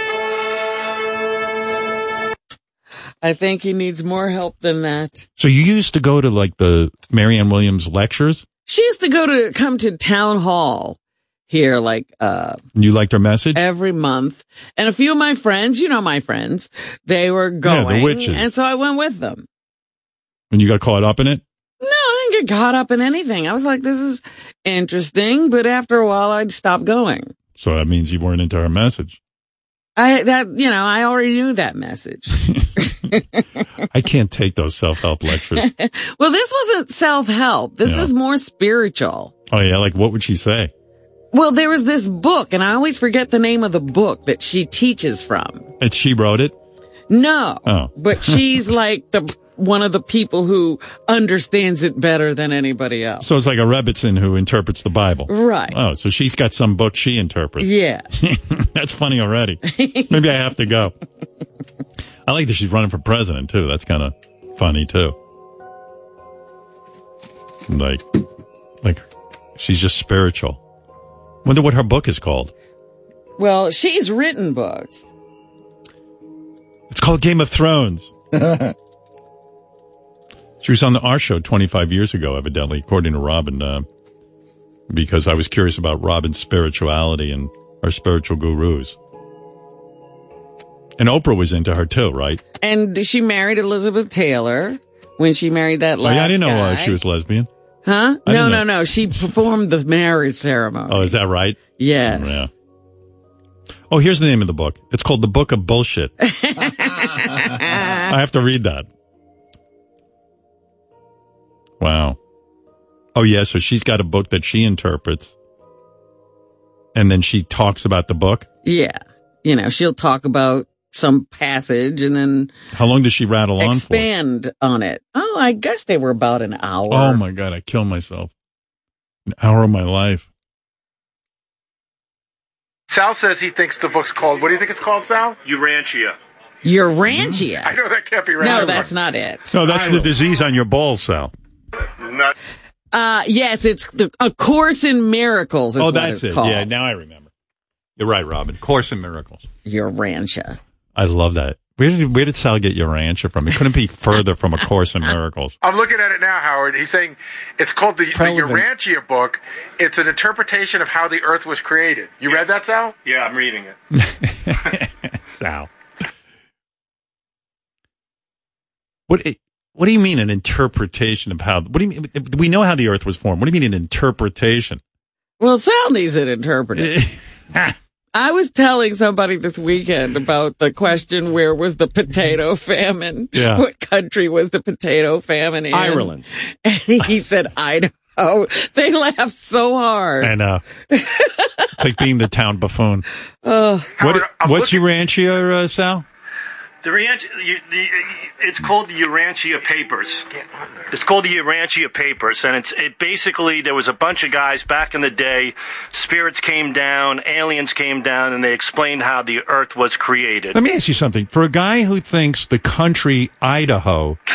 I think he needs more help than that. So you used to go to like the Marianne Williams lectures She used to go to come to town hall here like uh and you liked her message? every month. And a few of my friends, you know my friends, they were Yeah, the going witches. and so I went with them. And you got caught up in it? No, I didn't get caught up in anything. I was like this is interesting, but after a while I'd stop going. So that means you weren't into her message. I that you know, I already knew that message. I can't take those self-help lectures. well, this wasn't self-help. This Yeah. is more spiritual. oh yeah. Like what would she say? Well, there was this book, and I always forget the name of the book that she teaches from. And she wrote it. No, Oh. but she's like the one of the people who understands it better than anybody else. So it's like a Rebbitzin who interprets the Bible. Right. Oh, so she's got some book she interprets. Yeah. That's funny already. Maybe I have to go. I like that she's running for president too. That's kind of funny too. Like, like she's just spiritual. Wonder what her book is called. Well, she's written books. It's called Game of Thrones. she was on the our show 25 years ago, evidently, according to Robin, uh, because I was curious about Robin's spirituality and her spiritual gurus. And Oprah was into her too, right? And she married Elizabeth Taylor when she married that Oh, last yeah, I didn't know uh, guy. she was lesbian. Huh? I No, didn't no, no. She performed the marriage ceremony. Oh, is that right? Yes. Yeah. Oh, here's the name of the book. It's called The Book of Bullshit. Ah. I have to read that. Wow. Oh, yeah. So she's got a book that she interprets. And then she talks about the book. Yeah. You know, she'll talk about some passage and then How long does she rattle on for? expand on it. Oh, I guess they were about an hour. Oh, my God. I killed myself. An hour of my life. Sal says he thinks the book's called. What do you think it's called, Sal? Urantia. Urantia. I know that can't be right. No, that's not it. No, that's the disease on your balls, Sal. Not- Uh, yes, it's the, A Course in Miracles. Is Oh, what that's it's it. Called. Yeah, now I remember. You're right, Robin. Course in Miracles. Urantia. I love that Where did where did Sal get your answer from? It couldn't be further from a course in miracles. I'm looking at it now, Howard. He's saying it's called the, the Relevant. Urantia book. It's an interpretation of how the Earth was created. You read that, Sal? Yeah, I'm reading it. Sal. What i- what do you mean an interpretation of how? What do you mean? We know how the Earth was formed. What do you mean an interpretation? Well, Sal needs an interpreter. I was telling somebody this weekend about the question where was the potato famine? Yeah. What country was the potato famine in? Ireland. And he said Idaho. They laughed so hard. And uh, it's like being the town buffoon. Ugh. What, what's Urantia, uh, Sal? The Urantia, you- the, it's called the Urantia Papers. It's called the Urantia Papers, and it's it basically there was a bunch of guys back in the day. Spirits came down, aliens came down, and they explained how the Earth was created. Let me ask you something. For a guy who thinks the country Idaho